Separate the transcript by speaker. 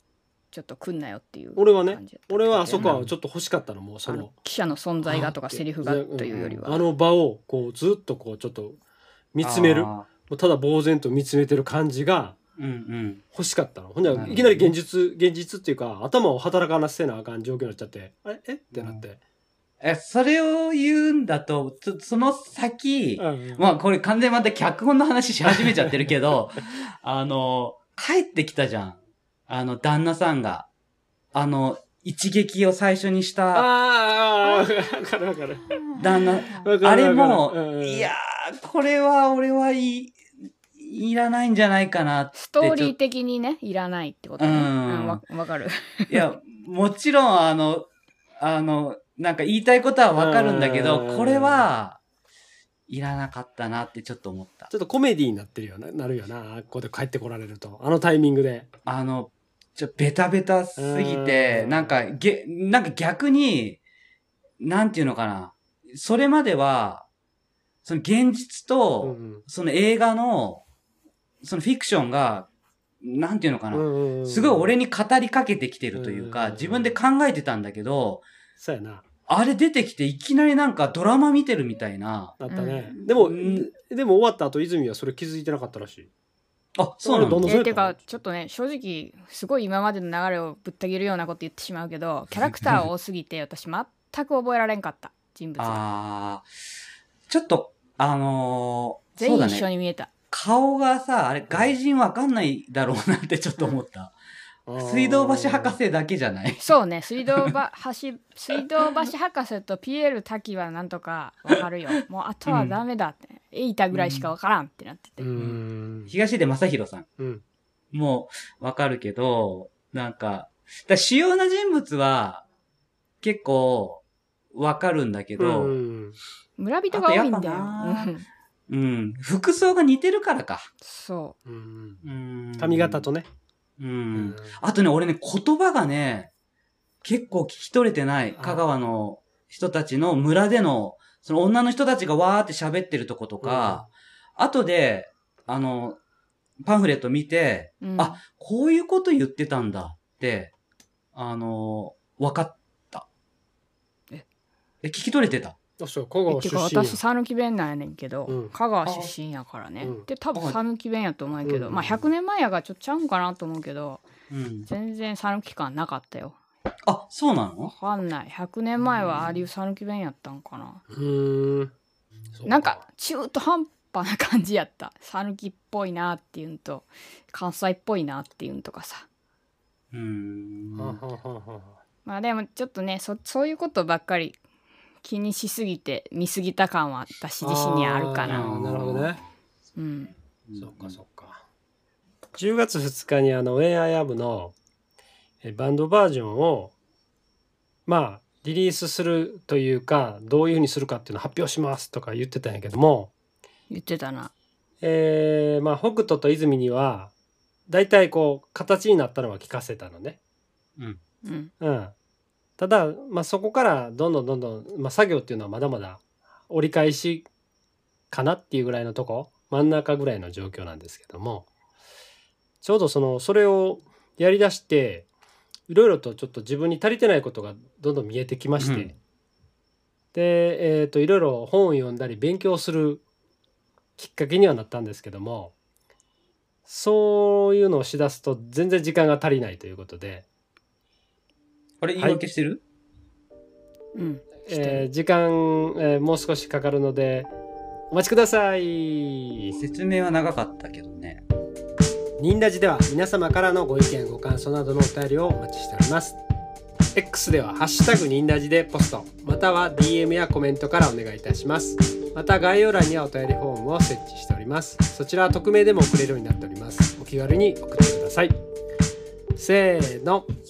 Speaker 1: ちょっと来んなよっていう
Speaker 2: 俺はね
Speaker 1: 感じだった
Speaker 2: 俺はあそこ
Speaker 1: う
Speaker 2: は
Speaker 1: ん
Speaker 2: ちょっと欲しかったの、もうそ
Speaker 1: あ
Speaker 2: の
Speaker 1: の。記者の存在がとかセリフがというより
Speaker 2: んあ
Speaker 1: は
Speaker 2: の場を、こう、ずっとこう、ちょっと、見つめる。も
Speaker 3: あ
Speaker 2: うただ呆然と見つめてる感じが、
Speaker 3: ー。うんうん。
Speaker 2: 欲しかったの。ほんじ
Speaker 3: なるほ
Speaker 2: ゃ、
Speaker 3: ど
Speaker 2: いきなり現実、現実っていうか、頭を働かなせなあかん状況になっちゃって、あれえってなって。
Speaker 3: え、それを言うんだと、つその先、
Speaker 2: うん
Speaker 3: まあこれ完全にまた脚本の話し始めちゃってるけ ど、あの、帰ってきたじゃん。あの、旦那さんが。あの、一撃を最初にした
Speaker 2: あーあー、わかるわかる。
Speaker 3: 旦那。
Speaker 2: わかる
Speaker 3: あれも
Speaker 2: わかるうん、
Speaker 3: いやー、これは俺はい、いらないんじゃないかな。
Speaker 1: ストーリー的にねいらないってことね
Speaker 3: う
Speaker 1: うんんわわかる
Speaker 3: いや、もちろんあの、あの、なんか言いたいことはわかるんだけ
Speaker 2: う
Speaker 3: ど、
Speaker 2: ん
Speaker 3: これは、いらなかったなってちょっと思った
Speaker 2: ちょ。っとコメディーになってるよな、なるよな。ここで帰ってこられると。あのタイミングで。
Speaker 3: あの、ちょ、ベタベタすぎて
Speaker 2: う、ん
Speaker 3: なんか、げ、なんか逆に、なんていうのかな。それまでは、その現実と、
Speaker 2: うん
Speaker 3: その映画の、そのフィクションが、なんていうのか
Speaker 2: う
Speaker 3: な。
Speaker 2: んうんうん
Speaker 3: すごい俺に語りかけてきてるという
Speaker 2: うんうんう
Speaker 3: か、
Speaker 2: ん
Speaker 3: 自分で考えてたんだけど、
Speaker 2: そうやな。
Speaker 3: あれ出てきていきなりなんかドラマ見てるみたいな。
Speaker 2: あったね。
Speaker 3: うん
Speaker 2: でも、
Speaker 3: うん
Speaker 2: でも終わった後、泉はそれ気づいてなかったらしい。
Speaker 3: あ、そうなんだ
Speaker 2: どんどん
Speaker 1: えてかちょっとね正直すごい今までの流れをぶった切るようなこと言ってしまうけどキャラクター多すぎて私全く覚えられんかった人物が
Speaker 3: あーちょっと、あのー、
Speaker 1: 全
Speaker 3: そう
Speaker 1: 員
Speaker 3: だ
Speaker 1: 一
Speaker 3: ね
Speaker 1: 緒。に見えた
Speaker 3: 顔がさ、あれ、外人わかんないだろうなってち ょっと思った。水道橋博士だけじゃない
Speaker 1: そうね水道ば 橋水道橋博士とピエール滝はなんとかわかるよもうあとはダメだって、エイタぐらいしかわからんってなってて、
Speaker 2: う
Speaker 1: うん
Speaker 2: ん。
Speaker 3: 東出正宏さん。
Speaker 2: うん。
Speaker 3: もう、わかるけど、なんか、だ主要な人物は、結構、わかるんだけど、うん、
Speaker 2: ん。
Speaker 1: 村人が多いん
Speaker 3: あと
Speaker 1: だ
Speaker 3: や
Speaker 1: よ
Speaker 3: っぱな
Speaker 1: うん
Speaker 3: 服装が似てるからか。
Speaker 1: そ
Speaker 2: うん
Speaker 3: うん
Speaker 2: 髪型と。ね。
Speaker 3: う。
Speaker 2: うん
Speaker 3: あとね、俺ね、言葉がね、結構聞き取れてない。
Speaker 2: あ
Speaker 3: 香川の人たちの村での、その女の人たちがわーって喋ってるとことか、後で、あの、パンフレット見て、
Speaker 1: う、うん
Speaker 3: あこういうこと言ってたんだって、あの、わかった。
Speaker 1: え
Speaker 3: え、聞き取れてた。
Speaker 2: あ、そう、香
Speaker 1: え
Speaker 2: 川
Speaker 1: って
Speaker 2: 出
Speaker 1: か
Speaker 2: 身や。
Speaker 1: 私讃岐弁なんやねんけど、
Speaker 2: うん
Speaker 1: 香川出身やからね
Speaker 2: うん
Speaker 1: で多分讃岐弁やと思うんやけど、
Speaker 2: うん
Speaker 1: まあ100年前やがちょっとちゃうんかなと思うけど
Speaker 3: うん。
Speaker 1: 全然讃岐感なかったよ
Speaker 3: あ、そうなの
Speaker 1: わかんない100年前はああいう讃岐弁やったんかな、
Speaker 2: うん。
Speaker 1: なんか中途半端な感じやった 讃岐っぽいなっていうんと関西っぽいなっていうんとかさ
Speaker 3: うーん。
Speaker 2: はあはあはあはあ
Speaker 1: まあでもちょっとねそそういうことばっかり気にしすぎて見すぎた感は私自身にあるか
Speaker 2: あ
Speaker 1: な
Speaker 2: ーなるほどね。
Speaker 1: うん
Speaker 3: ん
Speaker 2: そっかそっか。10月2日にあの、ウェアヤブのえバンドバージョンを、まあ、リリースするというか、どういうふうにするかっていうのを発表しますとか言ってたんやけども、
Speaker 1: 言ってたな
Speaker 2: えー、まあ、北斗と泉には、だいたいこう、形になったのは聞かせたのね。
Speaker 1: うん
Speaker 2: うん。ただ、まあ、そこからどんどんどんどん、まあ、作業っていうのはまだまだ折り返しかなっていうぐらいのとこ真ん中ぐらいの状況なんですけどもちょうどそのそれをやりだしていろいろとちょっと自分に足りてないことがどんどん見えてきまして、
Speaker 3: うん
Speaker 2: で、えー、といろいろ本を読んだり勉強するきっかけにはなったんですけどもそういうのをしだすと全然時間が足りないということで。
Speaker 3: あれ、言い訳してる、
Speaker 1: うんしてる
Speaker 2: えー時間、えーもう少しかかるのでお待ちください
Speaker 3: 説明は長かったけどね。
Speaker 2: ニンラジでは皆様からのご意見ご感想などのお便りをお待ちしております X では「ハッシュタグニンラジ」でポストまたは DM やコメントからお願いいたしますまた概要欄にはお便りフォームを設置しておりますそちらは匿名でも送れるようになっておりますお気軽に送ってくださいせーの。